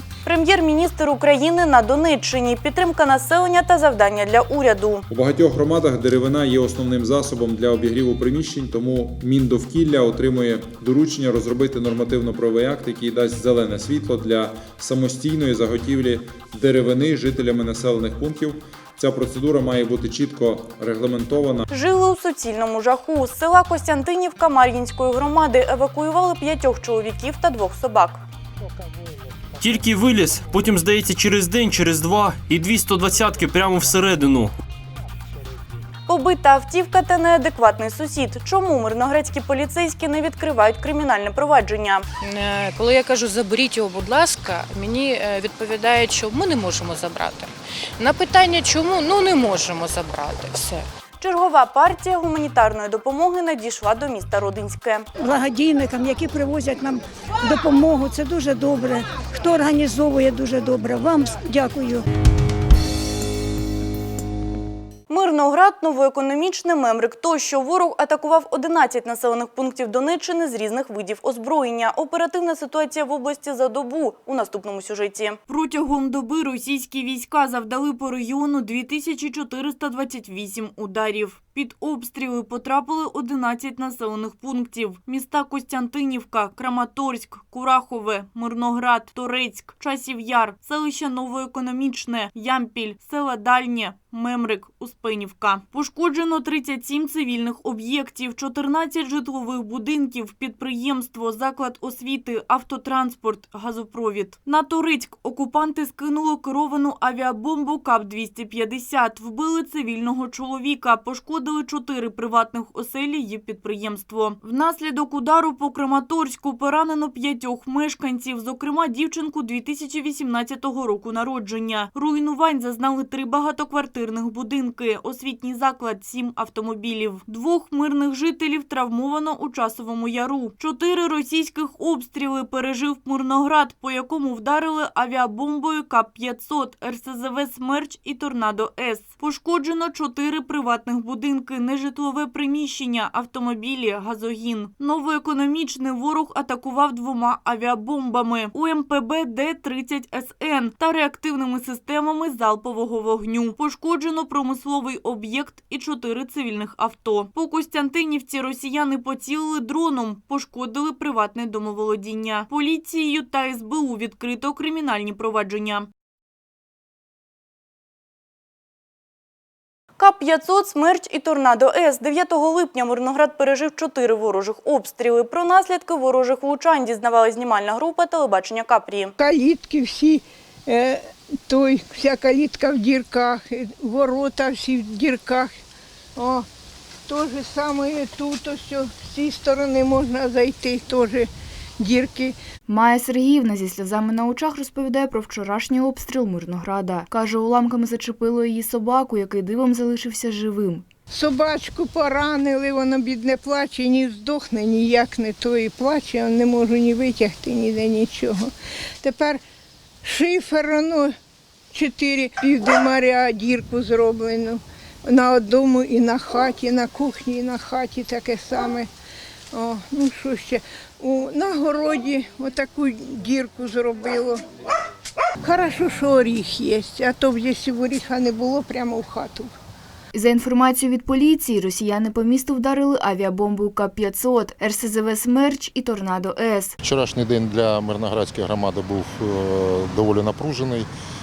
Прем'єр-міністр України на Донеччині. Підтримка населення та завдання для уряду. У багатьох громадах деревина є основним засобом для обігріву приміщень, тому Міндовкілля отримує доручення розробити нормативно-правовий акт, який дасть зелене світло для самостійної заготівлі деревини жителями населених пунктів. Ця процедура має бути чітко регламентована. Жили у суцільному жаху. З села Костянтинівка Мар'їнської громади евакуювали п'ятьох чоловіків та двох собак. Тільки виліз, потім, здається, через день, через два, і дві 120-ки прямо всередину. Побита автівка та неадекватний сусід. Чому мирноградські поліцейські не відкривають кримінальне провадження? Е, Коли я кажу заберіть його, будь ласка, мені е, відповідають, що ми не можемо забрати. На питання, чому ну не можемо забрати. Все. Чергова партія гуманітарної допомоги надійшла до міста Родинське. благодійникам, які привозять нам допомогу. Це дуже добре. Хто організовує дуже добре. Вам дякую. Мирноград, новоекономічне, Мемрик тощо. Ворог атакував 11 населених пунктів Донеччини з різних видів озброєння. Оперативна ситуація в області за добу у наступному сюжеті. Протягом доби російські війська завдали по регіону 2428 ударів. Під обстріли потрапили 11 населених пунктів. Міста Костянтинівка, Краматорськ, Курахове, Мирноград, Торецьк, Часів Яр, селище Новоекономічне, Ямпіль, села Дальнє, Мемрик, Успенівка. Пошкоджено 37 цивільних об'єктів, 14 житлових будинків, підприємство, заклад освіти, автотранспорт, газопровід. На Торецьк окупанти скинули керовану авіабомбу КАП-250, вбили цивільного чоловіка, пошкодили чотири приватних оселі і підприємство. Внаслідок удару по Краматорську поранено п'ятьох мешканців, зокрема дівчинку 2018 року народження. Руйнувань зазнали три багатоквартирних будинки, освітній заклад, сім автомобілів. Двох мирних жителів травмовано у часовому яру. Чотири російських обстріли пережив Мирноград, по якому вдарили авіабомбою КАП-500, РСЗВ «Смерч» і «Торнадо С». Пошкоджено чотири приватних будинки, нежитлове приміщення, автомобілі, газогін. Новоекономічний ворог атакував двома авіабомбами УМПБ Д-30СН та реактивними системами залпового вогню. Пошкоджено промисловий об'єкт і чотири цивільних авто. По Костянтинівці росіяни поцілили дроном, пошкодили приватне домоволодіння. Поліцією та СБУ відкрито кримінальні провадження. К-500, Смерч і Торнадо С. 9 липня Мирноград пережив чотири ворожих обстріли. Про наслідки ворожих влучань дізнавала знімальна група телебачення Капрі. Калітки всі, е, той, вся калітка в дірках, е, ворота всі в дірках. О, те ж саме тут, ось з цієї сторони можна зайти, теж дірки. Майя Сергіївна зі сльозами на очах розповідає про вчорашній обстріл Мирнограда. Каже, уламками зачепило її собаку, який дивом залишився живим. Собачку поранили, воно бідне плаче, ні здохне, ніяк не то і плаче, не можу ні витягти, ніде нічого. Тепер шифер, воно чотири півдимаря, дірку зроблено. На одному і на хаті, на кухні, і на хаті таке саме. О, ну що ще? У, на городі отаку дірку зробило. Хорошо, що оріх є, а то б якщо б оріха не було, прямо в хату. За інформацією від поліції, росіяни по місту вдарили авіабомбою К-500, РСЗВ «Смерч» і «Торнадо С». Вчорашній день для Мирноградської громади був е, доволі напружений.